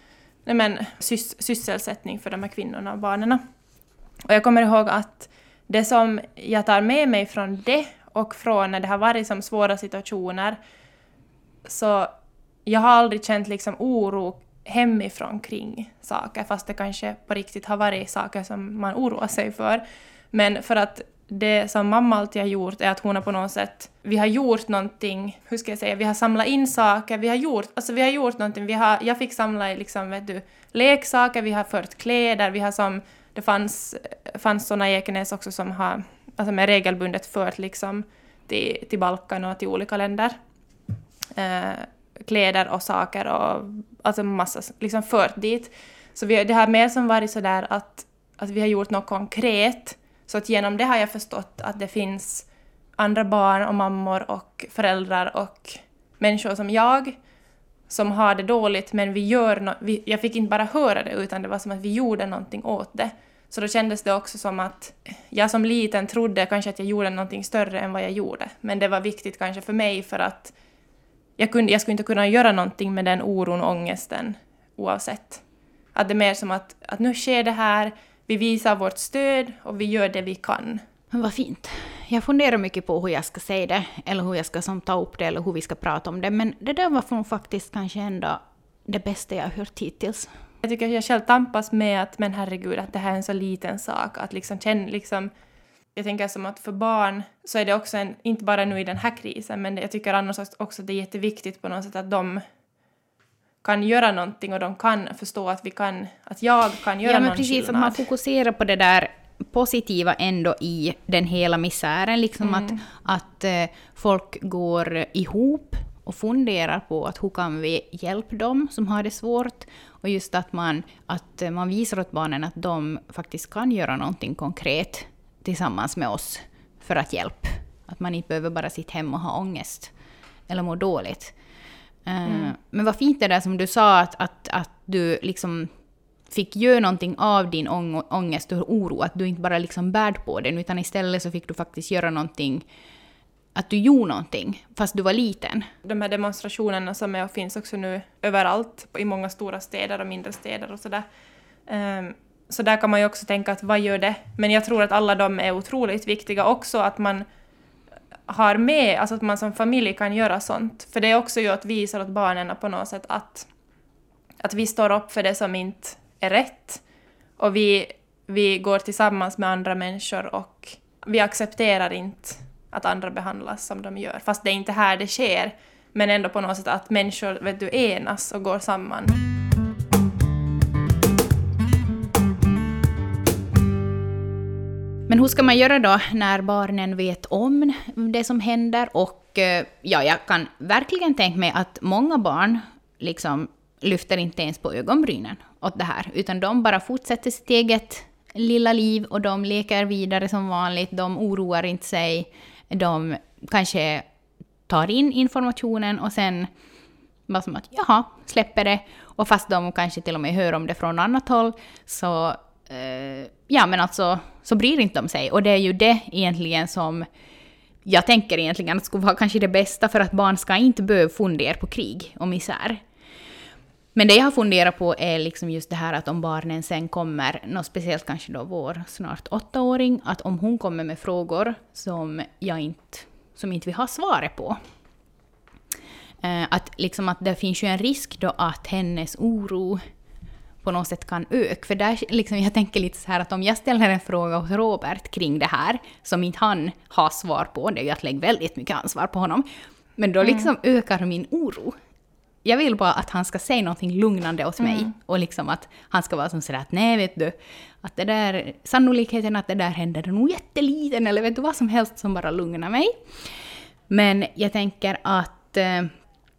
nej men, sys, sysselsättning för de här kvinnorna och barnen. Och jag kommer ihåg att det som jag tar med mig från det och från när det har varit som svåra situationer så jag har aldrig känt liksom oro hemifrån kring saker, fast det kanske på riktigt har varit saker som man oroar sig för. Men för att det som mamma alltid har gjort är att hon har på något sätt, vi har gjort någonting, hur ska jag säga, vi har samlat in saker, vi har gjort, alltså vi har gjort någonting, vi har, jag fick samla liksom, vet du, leksaker, vi har fört kläder, vi har som, det fanns, fanns sådana i Ekenäs också som har, alltså med regelbundet fört liksom till, till Balkan och till olika länder. Eh, kläder och saker och alltså massa liksom fört dit. Så vi, det har mer som varit sådär att, att vi har gjort något konkret. Så att genom det har jag förstått att det finns andra barn och mammor och föräldrar och människor som jag som har det dåligt men vi gör no vi, Jag fick inte bara höra det utan det var som att vi gjorde någonting åt det. Så då kändes det också som att jag som liten trodde kanske att jag gjorde någonting större än vad jag gjorde. Men det var viktigt kanske för mig för att jag, kunde, jag skulle inte kunna göra någonting med den oron och ångesten oavsett. Att det är mer som att, att nu sker det här, vi visar vårt stöd och vi gör det vi kan. Men vad fint. Jag funderar mycket på hur jag ska säga det, eller hur jag ska som ta upp det, eller hur vi ska prata om det. Men det där var faktiskt kanske ändå det bästa jag har hört hittills. Jag tycker jag själv tampas med att, men herregud, att det här är en så liten sak. Att liksom känna liksom... Jag tänker som att för barn så är det också en, inte bara nu i den här krisen, men jag tycker annars också att det är jätteviktigt på något sätt att de kan göra någonting och de kan förstå att vi kan, att jag kan göra ja, men någon precis, skillnad. att man fokuserar på det där positiva ändå i den hela misären. Liksom Mm. att, att eh, folk går ihop och funderar på att hur kan vi hjälpa dem som har det svårt. Och just att man, att eh, man visar åt barnen att de faktiskt kan göra någonting konkret tillsammans med oss för att hjälpa. Att man inte behöver bara sitta hemma och ha ångest eller må dåligt. Eh, Men vad fint det där som du sa, att, att, att du liksom fick göra någonting av din ång ångest och oro, att du inte bara liksom bär på den, utan istället så fick du faktiskt göra någonting, att du gjorde någonting, fast du var liten. de här demonstrationerna som är och finns också nu överallt, i många stora städer och mindre städer och sådär. Um, så där kan man ju också tänka att vad gör det? Men jag tror att alla de är otroligt viktiga också, att man har med, alltså att man som familj kan göra sånt. För det är också ju att visa åt barnen på något sätt att, att vi står upp för det som inte är rätt. Och vi, vi går tillsammans med andra människor och vi accepterar inte att andra behandlas som de gör. Fast det är inte här det sker. Men ändå på något sätt att människor vet du, enas och går samman. Men hur ska man göra då när barnen vet om det som händer? Och eh, ja, jag kan verkligen tänka mig att många barn liksom lyfter inte ens på ögonbrynen åt det här, utan de bara fortsätter sitt eget lilla liv och de leker vidare som vanligt, de oroar inte sig, de kanske tar in informationen och sen bara som att jaha, släpper det. Och fast de kanske till och med hör om det från annat håll så eh, ja men alltså så bryr inte de sig. Och det är ju det egentligen som jag tänker egentligen att skulle vara kanske det bästa för att barn ska inte behöva fundera på krig och misär. Men det jag har funderat på är liksom just det här att om barnen sen kommer, något speciellt kanske då vår snart åttaåring, att om hon kommer med frågor som jag inte, som inte vi har svaret på. Eh, att, liksom att det finns ju en risk då att hennes oro på något sätt kan öka. För där, liksom, jag tänker lite så här att om jag ställer en fråga hos Robert kring det här, som inte han har svar på, det är ju att lägga väldigt mycket ansvar på honom, men då liksom ökar min oro. Jag vill bara att han ska säga någonting lugnande åt mig. Och liksom att han ska vara som sådär att nej vet du, att det där, sannolikheten att det där händer är nog jätteliten, eller vet du vad som helst som bara lugnar mig. Men jag tänker att eh,